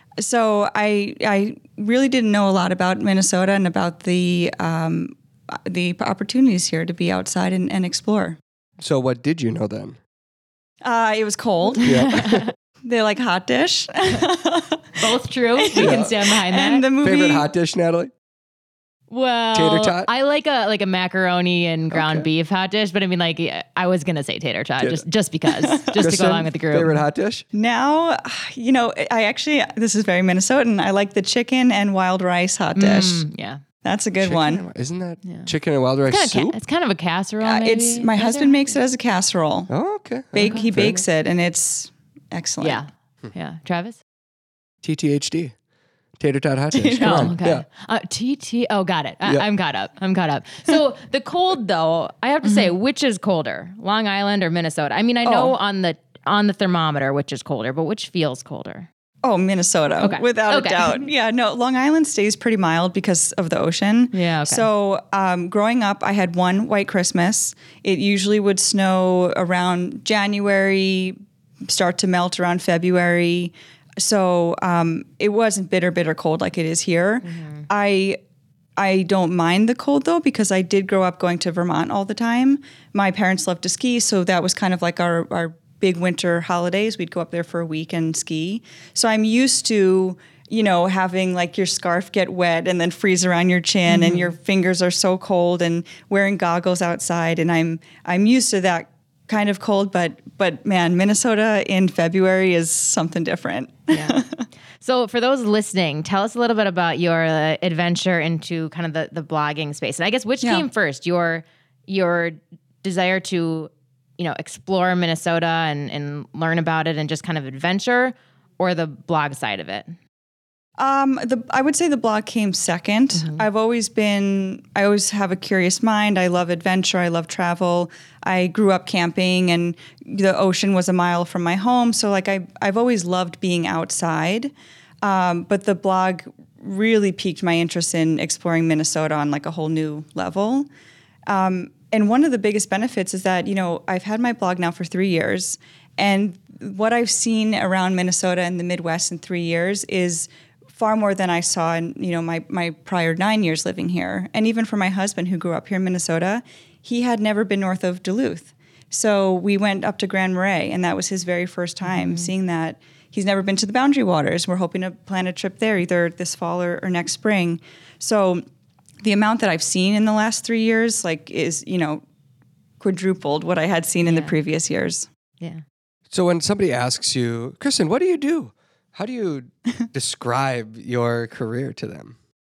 So I I really didn't know a lot about Minnesota and about the um, the opportunities here to be outside and, and explore. So what did you know then? Uh, it was cold. Yeah. they like hot dish. Both true. We can stand behind that. and the movie Favorite hot dish, Natalie? well, Tater tot? I like a like a macaroni and ground Okay. beef hot dish, but I mean like I was gonna say tater tot Tater- just just because, just to Kristen, go along with the group. Favorite hot dish? Now, you know, I actually this is very Minnesotan. I like the chicken and wild rice hot dish. Mm, yeah. That's a good Chicken one. and- Isn't that chicken and wild rice Kind of soup? ca- it's kind of a casserole. Uh, maybe. it's my Is husband it? makes it as a casserole. Oh, okay. Bake, Okay, he fair bakes it, and it's excellent. Yeah. Yeah. Travis? enough. TTHD. Tater tot hot dish. Come Oh, on. okay. Yeah. Uh, TT. Oh, got it. I, Yep. I'm caught up. I'm caught up. So the cold, though, I have to say, Mm-hmm. which is colder, Long Island or Minnesota? I mean, I know Oh. on the on the thermometer which is colder, but which feels colder? Oh, Minnesota, Okay. without Okay. a doubt. Yeah, no, Long Island stays pretty mild because of the ocean. Yeah, okay. So, um, growing up, I had one white Christmas. It usually would snow around January, start to melt around February. So, um, it wasn't bitter, bitter cold like it is here. Mm-hmm. I I don't mind the cold though because I did grow up going to Vermont all the time. My parents loved to ski, so that was kind of like our our big winter holidays. We'd go up there for a week and ski. So I'm used to you know having like your scarf get wet and then freeze around your chin and your fingers are so cold and wearing goggles outside and I'm I'm used to that kind of cold but but man Minnesota in February is something different. Yeah. so for those listening, tell us a little bit about your uh, adventure into kind of the, the blogging space. And I guess which Yeah. came first, your your desire to, you know, explore Minnesota and, and learn about it and just kind of adventure or the blog side of it? Um, the I would say the blog came 2nd I've always been I always have a curious mind. I love adventure. I love travel. I grew up camping, and the ocean was a mile from my home. So like I I've always loved being outside. Um, but the blog really piqued my interest in exploring Minnesota on like a whole new level. Um, and one of the biggest benefits is that you know I've had my blog now for three years, and what I've seen around Minnesota and the Midwest in three years is far more than I saw in you know my my prior nine years living here. And even for my husband who grew up here in Minnesota, he had never been north of Duluth. So we went up to Grand Marais, and that was his very first time mm-hmm. seeing that. He's never been to the Boundary Waters. We're hoping to plan a trip there either this fall or, or next spring. So the amount that I've seen in the last three years, like, is you know quadrupled what I had seen in the previous years. Yeah. So when somebody asks you, Kristen, what do you do? How do you describe your career to them?